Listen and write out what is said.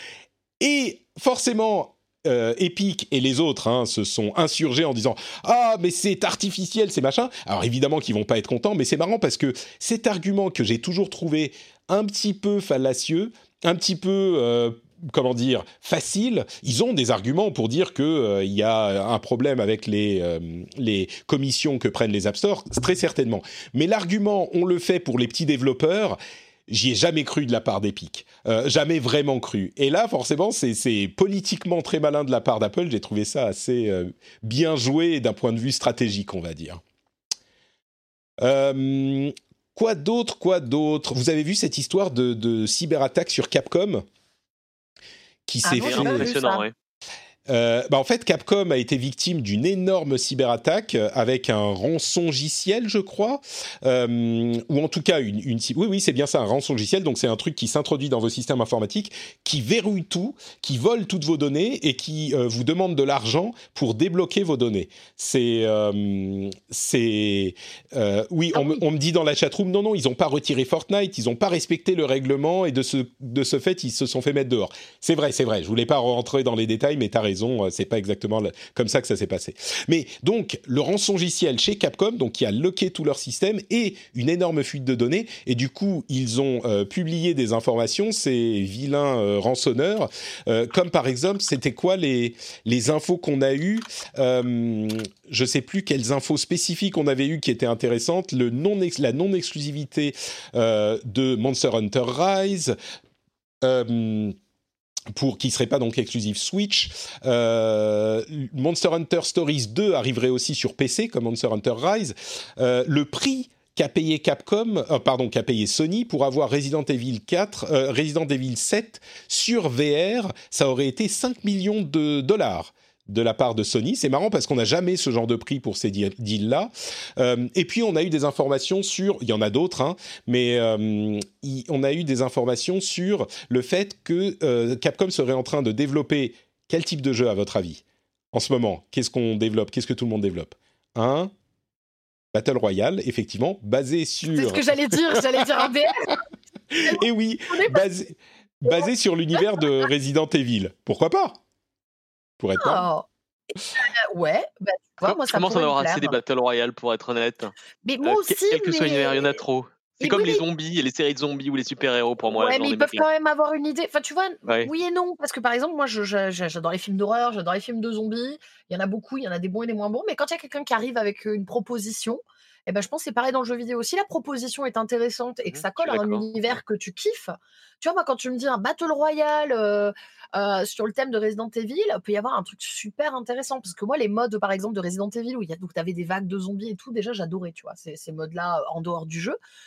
Et forcément, euh, Epic et les autres hein, se sont insurgés en disant ah mais c'est artificiel c'est machin. Alors évidemment qu'ils vont pas être contents mais c'est marrant parce que cet argument que j'ai toujours trouvé un petit peu fallacieux un petit peu euh, comment dire facile ils ont des arguments pour dire que euh, il y a un problème avec les les commissions que prennent les App Store très certainement. Mais l'argument on le fait pour les petits développeurs j'y ai jamais cru de la part d'Epic. Euh, jamais vraiment cru. Et là, forcément, c'est politiquement très malin de la part d'Apple. J'ai trouvé ça assez euh, bien joué d'un point de vue stratégique, on va dire. Euh, quoi d'autre Quoi d'autre? Vous avez vu cette histoire de, cyberattaque sur Capcom? Qui ah s'est fait impressionnant, oui. Euh, bah en fait, Capcom a été victime d'une énorme cyberattaque euh, avec un rançongiciel, je crois, euh, ou en tout cas une, oui oui c'est bien ça un rançongiciel. Donc c'est un truc qui s'introduit dans vos systèmes informatiques, qui verrouille tout, qui vole toutes vos données et qui vous demande de l'argent pour débloquer vos données. C'est c'est oui, on, on, me dit dans la chatroom non non ils n'ont pas retiré Fortnite, ils n'ont pas respecté le règlement et de ce de ce fait ils se sont fait mettre dehors. C'est vrai c'est vrai. Je voulais pas rentrer dans les détails, mais t'as raison euh, c'est pas exactement comme ça que ça s'est passé. Mais donc, le rançongiciel chez Capcom, donc qui a loqué tout leur système, et une énorme fuite de données, et du coup, ils ont euh, publié des informations, ces vilains euh, rançonneurs, comme par exemple, c'était quoi les, les infos qu'on a eues je sais plus quelles infos spécifiques on avait eues qui étaient intéressantes, le non la non-exclusivité de Monster Hunter Rise, pour qui serait pas donc exclusif Switch. Euh, Monster Hunter Stories 2 arriverait aussi sur PC comme Monster Hunter Rise. Euh, le prix qu'a payé Capcom, euh, pardon, qu'a payé Sony pour avoir Resident Evil 4, Resident Evil 7 sur VR, ça aurait été 5 millions de dollars de la part de Sony. C'est marrant parce qu'on n'a jamais ce genre de prix pour ces deals-là. Euh, et puis on a eu des informations sur, il y en a d'autres, hein, mais euh, on a eu des informations sur le fait que euh, Capcom serait en train de développer quel type de jeu à votre avis en ce moment? Qu'est-ce qu'on développe? Qu'est-ce que tout le monde développe? Un Battle Royale, effectivement, basé sur... C'est ce que j'allais dire, j'allais dire un BR Et oui, basé, basé sur l'univers de Resident Evil. Pourquoi pas? Pour être oh. Ouais, bah, tu vois, moi ça commence à avoir assez des Battle Royale pour être honnête. Mais moi aussi. Quel que soit l'univers, il y en a trop. C'est comme les zombies et les séries de zombies ou les super-héros pour moi. Ouais, mais ils peuvent quand même avoir une idée. Enfin, tu vois, oui et non. Parce que par exemple, moi, j'adore les films d'horreur, j'adore les films de zombies. Il y en a beaucoup, il y en a des bons et des moins bons. Mais quand il y a quelqu'un qui arrive avec une proposition, Et ben, je pense que c'est pareil dans le jeu vidéo. Si la proposition est intéressante et que Mmh, ça colle à un univers que tu kiffes, tu vois, moi, quand tu me dis un Battle Royale euh, euh, sur le thème de Resident Evil, il peut y avoir un truc super intéressant. Parce que moi, les modes, par exemple, de Resident Evil, où il y a, donc, avais des vagues de zombies et tout, déjà, j'adorais, tu vois, ces, ces modes-là en dehors du jeu.